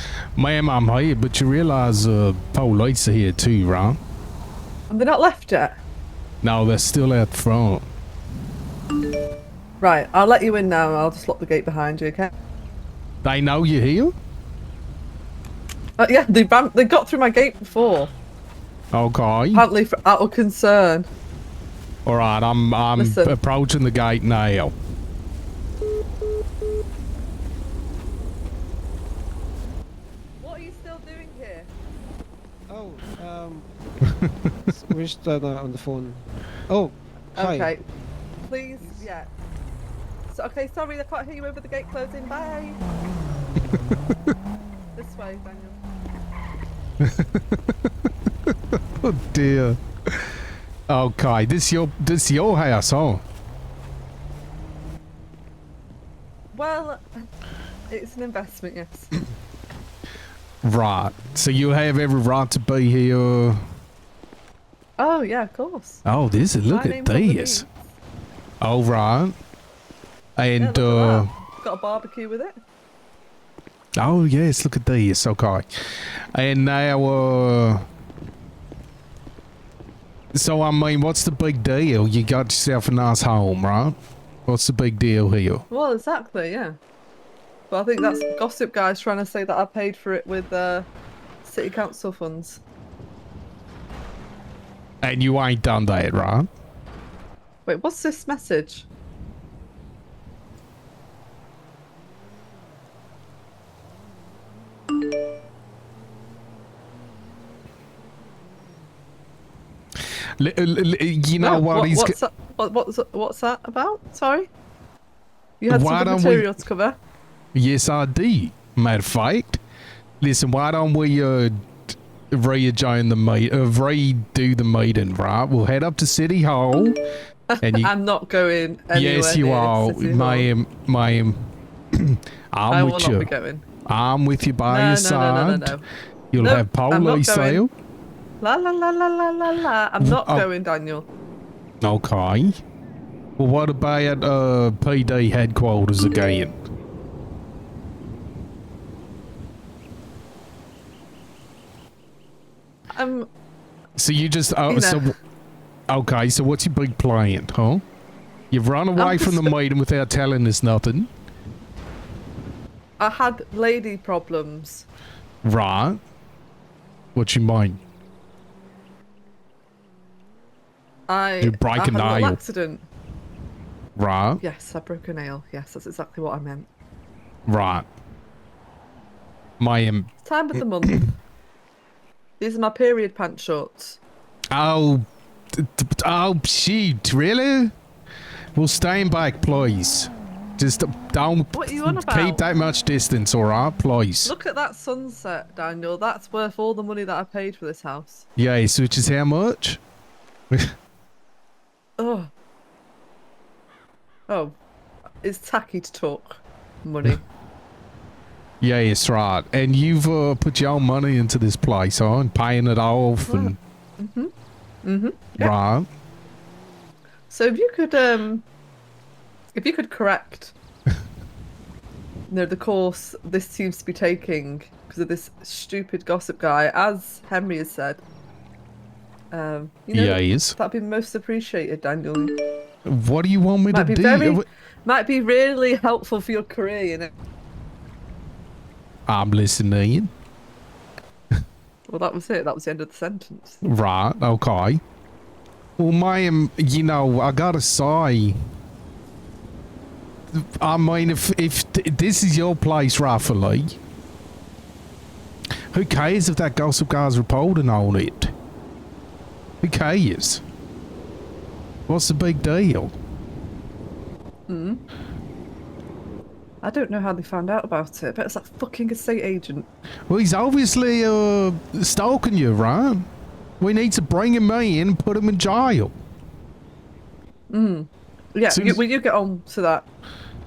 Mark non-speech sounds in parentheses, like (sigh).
Ma'am, I'm here, but you realize uh, Paul Lights are here too, right? Have they not left yet? No, they're still out front. Right, I'll let you in now and I'll just lock the gate behind you, okay? They know you're here? Uh, yeah, they ran, they got through my gate (laughs) before. Okay. Apparently for out of concern. All right, I'm I'm Listen. approaching the gate now. What are you still doing here? Oh, um, (laughs) s- we're just uh, on the phone. Oh, hi. Okay. Please, yeah. So, okay, sorry, I can't hear you over the gate closing. (laughs) Bye. this way, Daniel. Oh dear. Okay, this your this your house, huh? Well, it's an investment, (laughs) yes. Right. So you have every right to be here. oh, yeah, of course. Oh, this is look My at name's on the this. deed. All right. Yeah, And look at uh, that. Got a barbecue with it. oh yes, look at this. Okay. And now, uh, so I mean, what's the big deal? You got yourself a nice home, right? What's the big deal here? Well, exactly, yeah. But I think that's Gossip Guy's trying to say that I paid for it with uh, city council funds. And you ain't done that, right? Wait, what's this message? L- l- l- you know Wow, what, what- he's what's, that, what, what's, what's that about? Sorry? You had some Why good don't we- material to cover. Yes, I did. Matter of fact, listen. Why don't we uh, d- rejoin the meet, uh, redo the meeting? Right, we'll head up to City Hall, and you. I'm not going anywhere. yes, you near are, City Hall. ma'am, (clears throat) ma'am. I'm I will with not you. be going. I'm with you by No, no, your no, no, side. no, no. You'll Nope, have I'm not police going. sale. La la la la la la la. I'm not Oh. going, Daniel. Okay. Well, what about uh, PD headquarters again? I'm So you just oh, Tina. so okay. So what's your big plan, huh? You've run away from the just- meeting without telling us nothing, I had lady problems. right? What you mean? I You break I a had little nail. accident. Right, Yes, I broke a nail. Yes, that's exactly what I meant. right. My um, Time of the (coughs) month. These are my period pant shorts. oh, t- t- oh, shoot! Really? Well, stand back, please. Just don't What are you on keep about? that much distance, all right, please. Look at that sunset, Daniel. That's worth all the money that I paid for this house. Yes, which is how much? (laughs) Oh. Oh. It's tacky to talk money. Yes, right. And you've uh, put your own money into this place, huh? And paying it off and. Mm-hmm. Mm-hmm. Right. so if you could um if you could (laughs) correct you know, the course this seems to be taking because of this stupid gossip guy, as Henry has said. Um you know, yes. that'd be most appreciated, Daniel. What do you want me Might to be do? very, might be really helpful for your career. You know. I'm listening. Well, that was it. That was the end of the sentence. Right. Okay. Well, ma'am, you know, I gotta say. I mean, if if th- this is your place, rightfully, who cares if that gossip guy's reporting on it? Who cares? What's the big deal? I don't know how they found out about it, but it's that fucking estate agent. Well, he's obviously uh, stalking you, right? We need to bring him in and put him in jail. Yeah, Soon you, as- well, you get on to that.